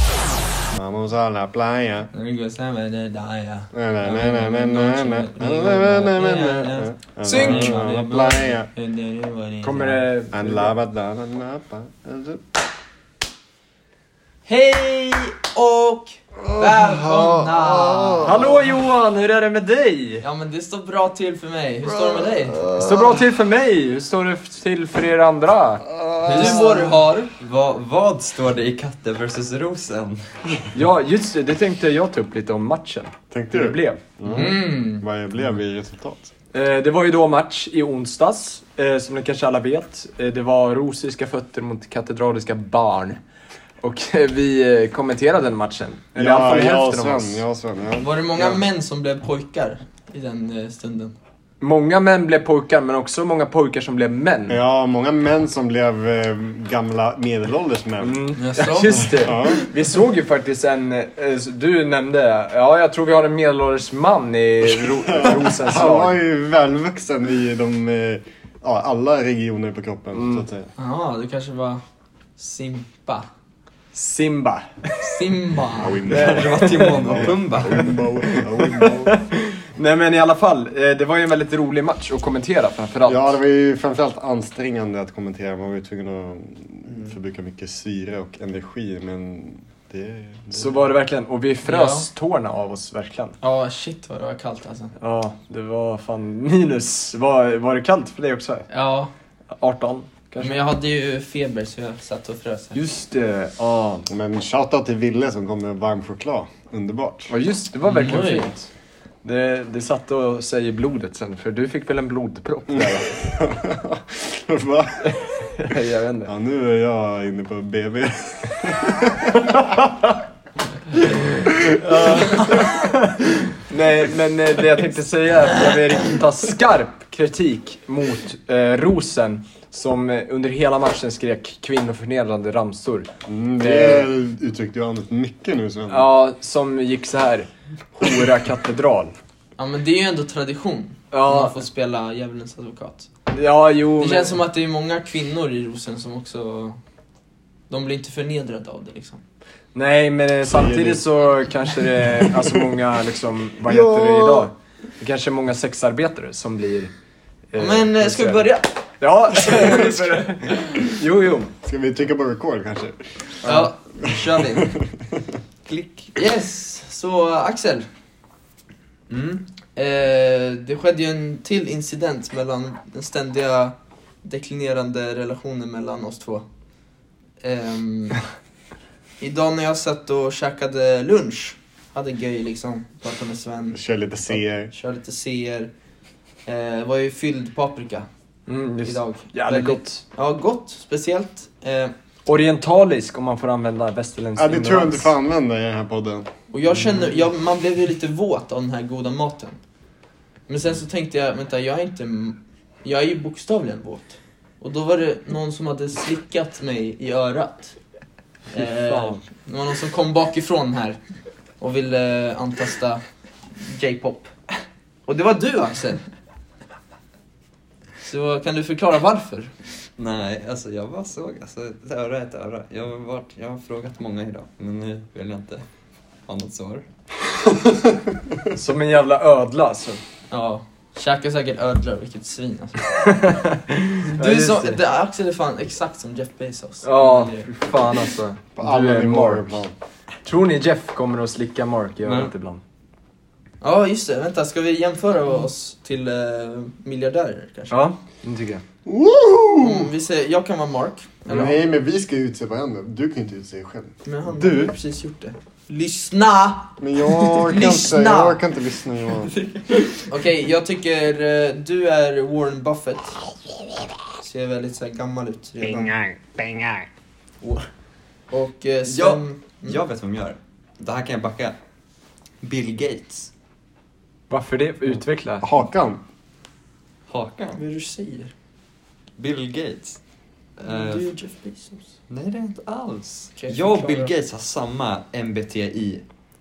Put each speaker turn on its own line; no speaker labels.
Vamos a la playa. Na, na, na, na, na, na, na, na, na, na, na, na.
Synk!
Vamos a la playa.
Kommer det...
And la ba da da na ba.
Hej och välkomna!
Hallå Johan, hur är det med dig?
Ja men det står bra till för mig. Hur står det med dig?
Det står bra till för mig, hur står det till för er andra?
Hur mår har?
Va, vad står det i Katten versus Rosen?
Ja, just det, det tänkte jag ta upp lite om matchen.
Tänkte
Hur det
du?
blev.
Mm.
Vad det blev i resultat?
Eh, Det var ju då match i onsdags, eh, som ni kanske alla vet. Eh, Det var rosiska fötter mot katedraliska barn. Och eh, vi eh, kommenterade den matchen. Eller i alla fall
jag och
hälften av
Sven.
oss.
Jag och Sven. ja.
Var det många
Ja.
män som blev pojkar i den eh, stunden?
Många män blev pojkar, men också många pojkar som blev män.
Ja, många män som blev eh, gamla medelålders män.
Mm.
Jaså?
Just det.
Ja.
Vi såg ju faktiskt en, eh, så du nämnde, ja jag tror vi har en medelålders man i ro, Rosens
Han var
lag.
ju välvuxen i de, eh, ja, alla regioner på kroppen så att säga.
Mm.
Jaha, det kanske var Simpa.
Simba.
Simba.
Det var Timon och Pumba.
Nej men i alla fall, eh, det var ju en väldigt rolig match att kommentera framförallt.
Ja, det var ju framförallt ansträngande att kommentera. Man var ju tvungen
Mm.
att förbruka mycket syre och energi, men det... det...
Så var det verkligen, och vi frös tårna av oss verkligen.
Ja, shit vad det var kallt alltså.
Ja, det var fan minus. Var, var det kallt för dig också?
Ja,
18 kanske?
men jag hade ju feber så jag satt och frös. här.
Just det, ja.
Men shoutout till Ville som kom med varm choklad. Underbart.
Ja just det, det var verkligen
Oj.
fint. Det, det satte och sig i blodet sen, för du fick väl en blodpropp där? va?
Va?
jag vet inte.
ja, nu är jag inne på BB.
Nej, men eh, det jag tänkte säga är att jag vill rikta skarp kritik mot eh, Rosen som eh, under hela matchen skrek kvinnoförnedrande ramsor.
Mm, det uttryckte ju Anders mycket nu Sven.
Ja, som gick så här. Hora katedral.
Ja men det är ju ändå tradition. Att man
Ja,
får spela djävulens advokat.
ja jo
Det
men,
känns som att det är många kvinnor i Rosen som också... De blir inte förnedrade av det liksom.
Nej, men eh, samtidigt så kanske det är alltså många liksom, vad heter det
Ja.
idag? Det kanske är många sexarbetare som blir... eh,
Men eh, ska vi
intresserade.
börja?
Ja! jo, jo.
Ska vi trycka på record kanske?
Ja, då kör vi. Klick. Yes, så Axel.
Mm.
Eh, det skedde ju en till incident mellan den ständiga deklinerande relationen mellan oss två. Ehm, idag när jag satt och käkade lunch, hade göj liksom, pratade med Sven,
Kör lite CR.
körde lite CR. Eh, var ju fylld paprika
Mm, just.
idag.
Jävligt
Väldigt-
gott.
Ja, gott. Speciellt. Eh,
Orientalisk om man får använda västerländsk
Ja, det tror jag inte
ignorans.
får använda i den här podden.
Och jag känner, jag, man blev ju lite våt av den här goda maten. Men sen så tänkte jag, vänta jag är inte, m- jag är ju bokstavligen våt. Och då var det någon som hade slickat mig i örat. Eh,
fan.
det var någon som kom bakifrån här och ville eh, antasta J-pop. Och det var du Axel. Så kan du förklara varför?
Nej, alltså jag bara såg. Alltså, ett öra är ett öra. Jag har, varit, jag har frågat många idag, men nu vill jag inte ha något svar.
Som en jävla ödla alltså.
Ja, käkar säkert ödlor, vilket svin alltså.
Ja,
Du
just
som,
det.
det, Axel är fan exakt som Jeff Bezos.
Ja, fy fan alltså.
På
du
alla
är
nivåer.
Mark. Tror ni Jeff kommer att slicka Mark i
Nej.
örat ibland?
Ja, just det. Vänta, ska vi jämföra oss till eh, miljardärer kanske?
Ja, det tycker jag.
Woohoo!
Mm, vi säger, jag kan vara Mark.
Mm.
Eller,
Nej, men vi ska ju utse varandra. Du kan ju inte utse dig själv.
Men han
Du?
har ju precis gjort det. Lyssna!
Men jag orkar inte.
Lyssna!
Jag orkar inte lyssna Johan.
Okej, jag tycker eh, du är Warren Buffett. Ser väldigt så här gammal ut redan.
Pengar, pengar.
Och eh,
Ja.
Sven...
Mm. Jag vet vem jag är. Det här kan jag backa Bill Gates.
Varför det? Utveckla.
Hakan.
Hakan?
Vad är det du säger?
Bill Gates? Eh,
Du är Jeff Bezos.
nej, det är inte alls.
Okej,
jag och
förklara.
Bill Gates har samma MBTI.